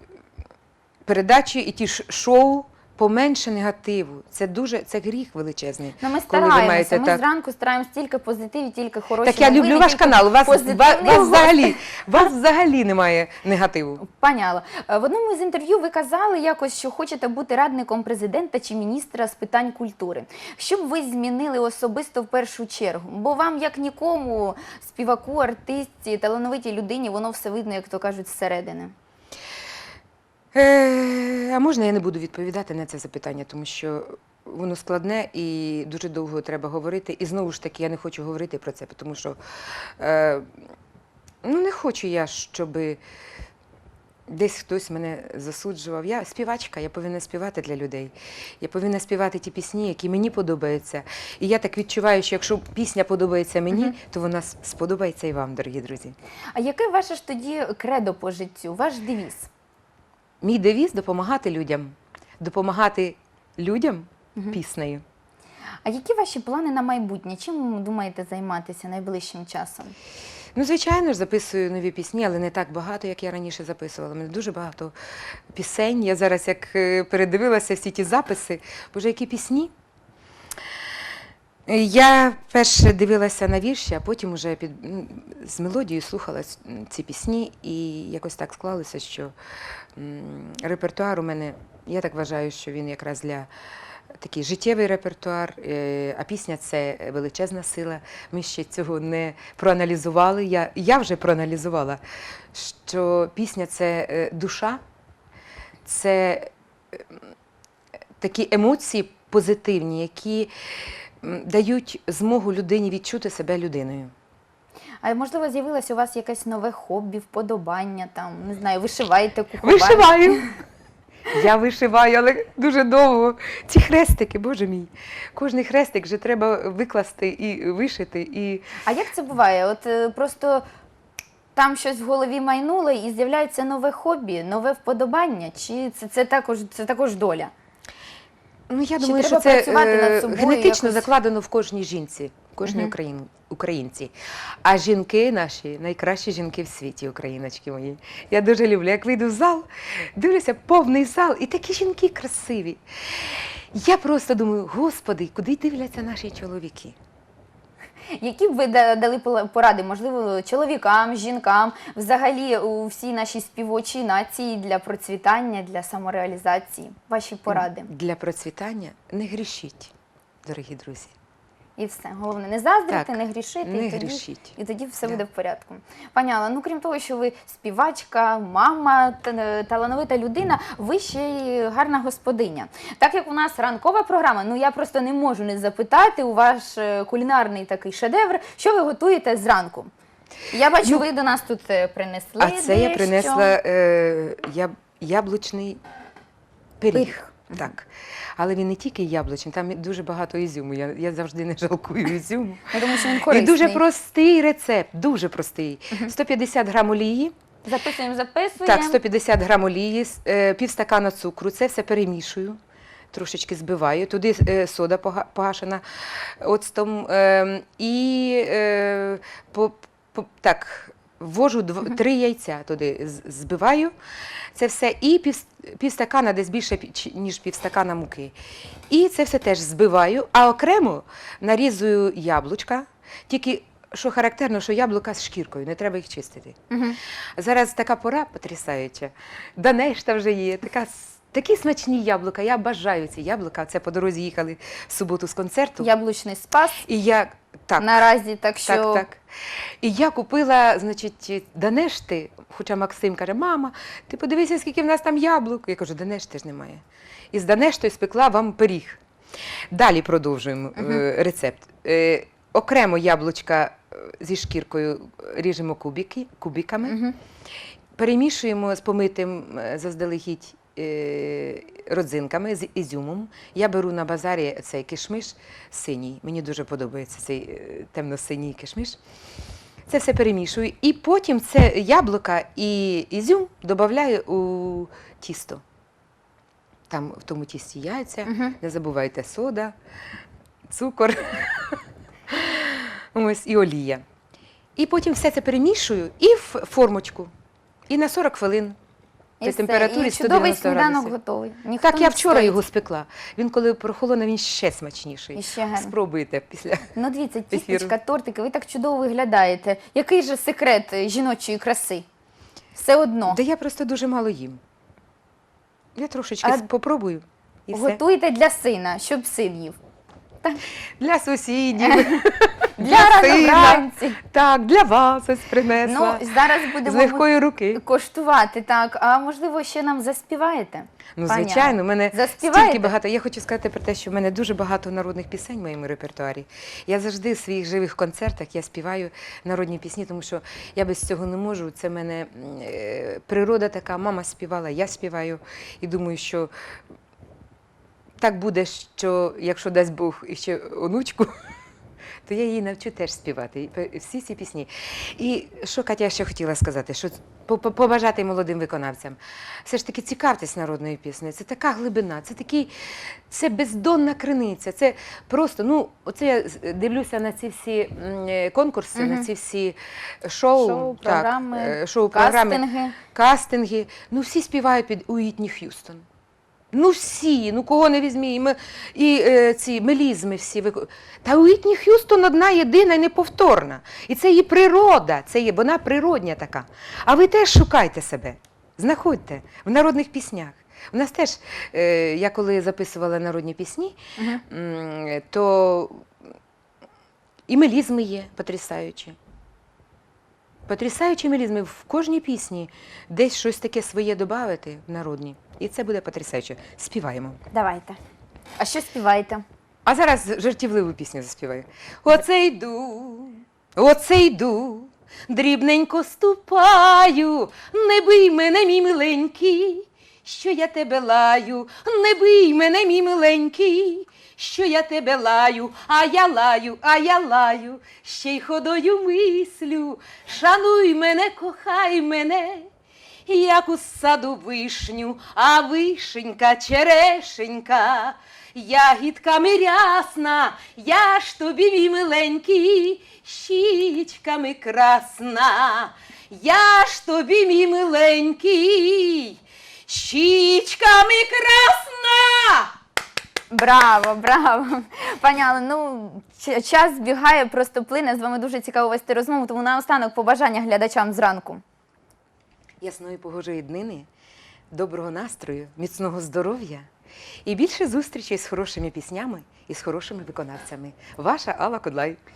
передачі і ті ж шоу. Поменше негативу. Це дуже це гріх величезний. Ну, ми коли ви стараємося. маєте Ми так- зранку стараємося тільки позитив, і тільки хороші Так я новини, люблю ваш канал. У вас, вас, взагалі, вас взагалі немає негативу. Поняла. Е, В одному з інтерв'ю ви казали якось, що хочете бути радником президента чи міністра з питань культури. Що б ви змінили особисто в першу чергу? Бо вам, як нікому, співаку, артистці, талановитій людині, воно все видно, як то кажуть, зсередини. Е, а можна я не буду відповідати на це запитання, тому що воно складне і дуже довго треба говорити. І знову ж таки, я не хочу говорити про це, тому що е, ну, не хочу я, щоб десь хтось мене засуджував. Я співачка, я повинна співати для людей. Я повинна співати ті пісні, які мені подобаються. І я так відчуваю, що якщо пісня подобається мені, Мгм. то вона сподобається і вам, дорогі друзі. А яке ваше ж тоді кредо по життю, ваш девіз? Мій девіз допомагати людям, допомагати людям угу. піснею. А які ваші плани на майбутнє? Чим ви думаєте займатися найближчим часом? Ну, звичайно ж, записую нові пісні, але не так багато, як я раніше записувала. У мене дуже багато пісень. Я зараз як е, передивилася всі ті записи, боже, які пісні. Я перше дивилася на вірші, а потім вже під, з мелодією слухала ці пісні, і якось так склалося, що репертуар у мене, я так вважаю, що він якраз для такий життєвий репертуар, е, а пісня це величезна сила. Ми ще цього не проаналізували. Я, я вже проаналізувала, що пісня це е, душа, це такі емоції позитивні, які дають змогу людині відчути себе людиною. А можливо, з'явилось у вас якесь нове хобі, вподобання, там, не знаю, вишиваєте, куховарите? Вишиваю. Я вишиваю, але дуже довго. Ці хрестики, боже мій. Кожний хрестик вже треба викласти і вишити. І... А як це буває? От е, просто там щось в голові майнуло і з'являється нове хобі, нове вподобання? Чи це, це, також, це також доля? Ну, я Чи думаю, треба що це працювати над е, собою генетично якось? закладено в кожній жінці, в кожній Мгм. україн... українці. А жінки наші найкращі жінки в світі, україночки мої. Я дуже люблю. Як вийду в зал, дивлюся, повний зал, і такі жінки красиві. Я просто думаю, господи, куди дивляться наші чоловіки? Які б ви дали поради, можливо, чоловікам, жінкам, взагалі у всій нашій співочій нації для процвітання, для самореалізації? Ваші поради. Для процвітання не грішіть, дорогі друзі. І все. Головне, не заздрити, Так, не грішити. не і тоді, грішіть. І тоді все Да. буде в порядку. Пані Алла, ну крім того, що ви співачка, мама, талановита людина, ви ще й гарна господиня. Так як у нас ранкова програма, ну я просто не можу не запитати у ваш е, кулінарний такий шедевр, що ви готуєте зранку. Я бачу, Ну, ви до нас тут е, принесли. А це я принесла е, яб, яблучний пиріг. Пиріг. Так. Але він не тільки яблучний, там дуже багато ізюму. Я, я завжди не жалкую ізюму. Я думаю, що він І дуже простий рецепт, дуже простий. 150 грам олії. Записуємо, записуємо. Так, 150 грам олії, е, півстакана цукру. Це все перемішую. Трошечки збиваю, туди е, сода пога- погашена оцтом. е, І е, по, по, так, ввожу дв- три яйця туди, збиваю це все. І пів, півстакана, десь більше, ніж півстакана муки. І це все теж збиваю, а окремо нарізую яблучка. Тільки що характерно, що яблука з шкіркою, не треба їх чистити. Мгм. Зараз така пора потрясаюча. Данешта вже є. Така, такі смачні яблука. Я бажаю ці яблука. Це по дорозі їхали в суботу з концерту. Яблучний спас І я так, наразі, так що так, так. І я купила, значить, Данешти, хоча Максим каже, мама, ти подивися, скільки в нас там яблук. Я кажу, Данешти ж немає. І з Данештою спекла вам пиріг. Далі продовжуємо е, рецепт. Е, окремо яблучка е, зі шкіркою ріжемо кубики, кубиками. Мгм. Перемішуємо з помитим заздалегідь родзинками, з ізюмом. Я беру на базарі цей кишмиш синій. Мені дуже подобається цей е, темно-синій кишмиш. Це все перемішую. І потім це яблука і ізюм додаю у тісто. Там в тому тісті яйця, Мгм. не забувайте сода, цукор. Ось і олія. І потім все це перемішую і в формочку. І на 40 хвилин. При температурі і чудовий 190 сніданок градусів. готовий. Ніхто Так, я вчора стоїть. його спекла. Він коли прохолоне, він ще смачніший. І ще гарно. Спробуйте після. Ну, дивіться, ефіру. тістечка, тортики, ви так чудово виглядаєте. Який же секрет е, жіночої краси? Все одно. Да я просто дуже мало їм. Я трошечки А- попробую. І все. Готуєте для сина, щоб син їв. Для сусідів, Для рано сина. Так, для вас ось принесла. Ну, зараз з будемо легкої руки. коштувати, так. А можливо, ще нам заспіваєте? Ну, Пані звичайно, в мене Заспіваєте? стільки багато. Я хочу сказати про те, що в мене дуже багато народних пісень в моєму репертуарі. Я завжди в своїх живих концертах я співаю народні пісні, тому що я без цього не можу. Це в мене м, е, природа така, мама співала, я співаю. І думаю, що так буде, що якщо дасть Бог ще онучку. То я її навчу теж співати всі ці пісні. І що Катя ще хотіла сказати, що по- по- побажати молодим виконавцям. Все ж таки цікавтесь народною піснею. Це така глибина, це такий, це бездонна криниця. Це просто, ну, оце я дивлюся на ці всі е, конкурси, Мгм. на ці всі шоу, шоу програми, е, шоу, програми, Кастинги. кастинги. Ну, всі співають під Уітні Х'юстон. Ну всі, ну кого не візьмі, і, ми, і е, ці мелізми всі вику... Та Уітні Х'юстон одна єдина і неповторна. І це її природа, це є, вона природня така. А ви теж шукайте себе, знаходьте в народних піснях. У нас теж, е, я коли записувала народні пісні, м, то і мелізми є потрясаючі. Потрясаючі мелізми в кожній пісні десь щось таке своє додати в народні. І це буде потрясаюче. Співаємо. Давайте. А що співаєте? А зараз жартівливу пісню заспіваю. Оце йду, оце йду, дрібненько ступаю, не бий мене, мій миленький, що я тебе лаю, не бий мене, мій миленький, що я тебе лаю, а я лаю, а я лаю, ще й ходою мислю, шануй мене, кохай мене. Як у саду вишню, а вишенька черешенька, ягідками рясна, я ж тобі, мій миленький, щічками красна, я ж тобі, мій миленький, щічками красна. Браво, браво. Пані Алло, ну час збігає, просто плине. З вами дуже цікаво вести розмову, тому наостанок побажання глядачам зранку. Ясної погожої днини, доброго настрою, міцного здоров'я і більше зустрічей з хорошими піснями і з хорошими виконавцями. Ваша Алла Кодлай.